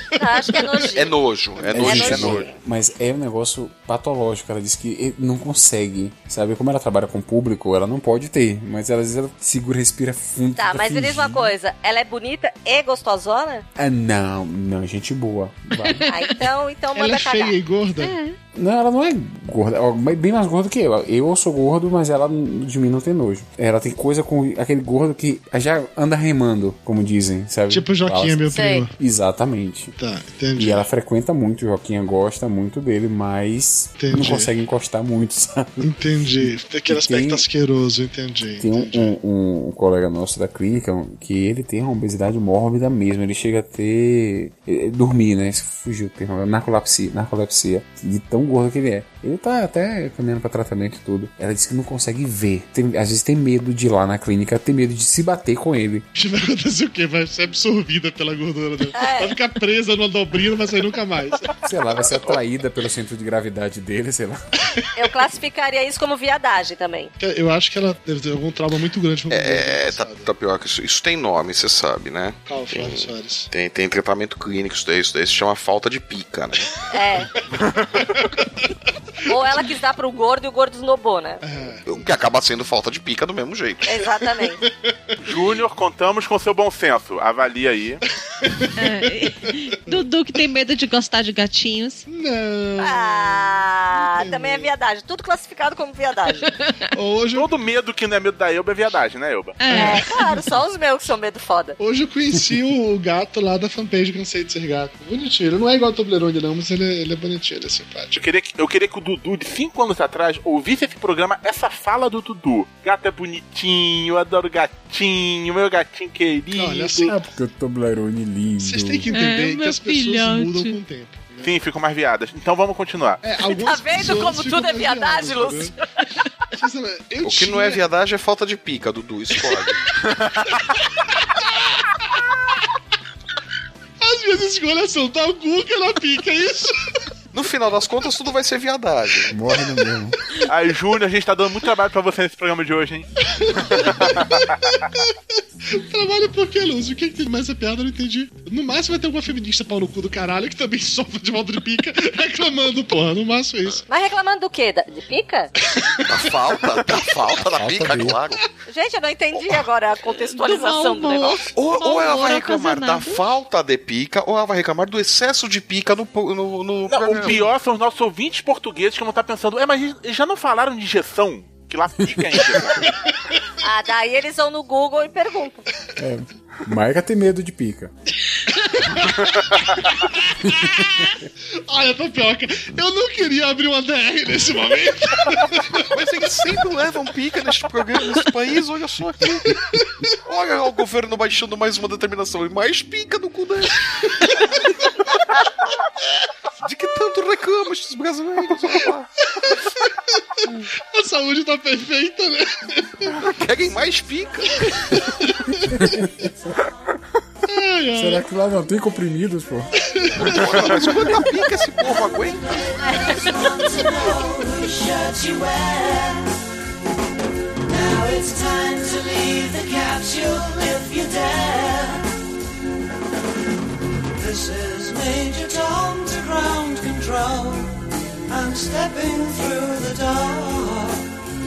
Acho que é nojo. É nojo, é nojo, gente, é nojo. Mas é um negócio patológico. Ela diz que não consegue, sabe? Como ela trabalha com público, ela não pode ter. Mas ela, às vezes ela segura, respira fundo. Tá, tenta mas me diz fingir. uma coisa, ela é bonita e gostosona? Ah, não, não, gente boa. Vai. Ah, então, então manda Ela é cagar. feia e gorda? Não, ela não é gorda, ela é bem mais gorda que eu. Eu sou gordo, mas ela de mim não tem nojo. Ela tem coisa com aquele gordo que já anda remando, como dizem, sabe? Tipo o Joquinha, Ela- meu Sei. primo. Exatamente. Tá, entendi. E ela frequenta muito, o Joquinha gosta muito dele, mas não Entendi. consegue encostar muito, sabe? Entendi. Tem aquele E aspecto tem- asqueroso, entendi. Tem um, um- um colega nosso da clínica um, que ele tem uma obesidade mórbida mesmo. Ele chega a ter. eh, dormir, né? Isso Fugiu o termo. Narcolepsia, narcolepsia. De tão gordo que ele é. Ele tá até caminhando pra tratamento e tudo. Ela disse que não consegue ver. Tem- às vezes tem medo de ir lá na clínica, tem medo de se bater com ele. Vai acontecer o quê? Vai ser absorvida pela gordura dela. Vai ficar presa numa dobrinha e não vai sair nunca mais. Sei lá, vai ser atraída pelo centro de gravidade dele, sei lá. Eu classificaria isso como viadagem também. Eu acho que ela deve ter algum trauma muito grande com é... É, tá, tapioca, isso, isso tem nome, você sabe, né? Calma, Flávio Soares. Tem, tem tratamento clínico, isso daí, isso daí se chama falta de pica, né? É. Ou ela quis dar pro gordo e o gordo esnobou, né? O que acaba sendo falta de pica do mesmo jeito. É. É, Exatamente. Júnior, contamos com seu bom senso. Avalia aí. É. Dudu que tem medo de gostar de gatinhos. Não. Ah, também é viadagem. Tudo classificado como viadagem. Todo medo que não é medo da Elba é viadagem, né, Elba? É, claro, só os meus que são medo foda. Hoje eu conheci o gato lá da fanpage Cansei de Ser Gato. Bonitinho. Ele não é igual ao Toblerone, não, mas ele é, ele é bonitinho, ele é simpático. Eu queria, que, eu queria que o Dudu, de 5 anos atrás, ouvisse esse programa, essa fala do Dudu. Gato é bonitinho, adoro gatinho, meu gatinho querido. Olha, assim, Ah, porque o Toblerone lindo. Vocês têm que entender que as pessoas mudam com o tempo. Sim, ficam mais viadas. Então vamos continuar. É, algumas Tá vendo pessoas como ficam tudo é mais viadagem, viadas, Lúcio? né? Vocês não- Eu O que não é tinha- viadagem é falta de pica, Dudu, escolhe. As minhas escolhas são tá o Guga na pica, é isso? No final das contas, tudo vai ser viadagem. Morre no mesmo. Aí, Júnior, a gente tá dando muito trabalho pra você nesse programa de hoje, hein? Trabalho por que, Lúcio? O que, que tem mais essa piada? Eu não entendi. No máximo vai ter alguma feminista pau no cu do caralho que também sofre de volta de pica reclamando, porra. No máximo é isso. Mas reclamando do quê? Da- De pica? Da falta, da falta da pica, dele. claro. Gente, eu não entendi agora a contextualização Do do mau humor. negócio. Ou, Mau ou ela humor vai reclamar da ocasionado. falta de pica, ou ela vai reclamar do excesso de pica no. po- no, no Não, programa. o pior são os nossos ouvintes portugueses que vão estar pensando, é, mas eles já não falaram de injeção? Que lá fica a injeção. Ah, daí eles vão no Google e perguntam. Maica tem medo de pica. Olha, Tapioca, Ah, é eu não queria abrir uma DR nesse momento. Mas eles sempre levam pica neste programa, nesse país, olha só aqui. Olha lá o governo baixando mais uma determinação e mais pica no cu dele. De que tanto reclamam esses brasileiros? rapaz? A saúde tá perfeita, né? Querem mais pica? Ai, ai. Será que lá não tem comprimidos, pô? Porra, mas quanta pica esse povo aguenta? Shirt you wear. Now it's time to leave the capsule if you dare. This is Major Tom to ground control. I'm stepping through the door.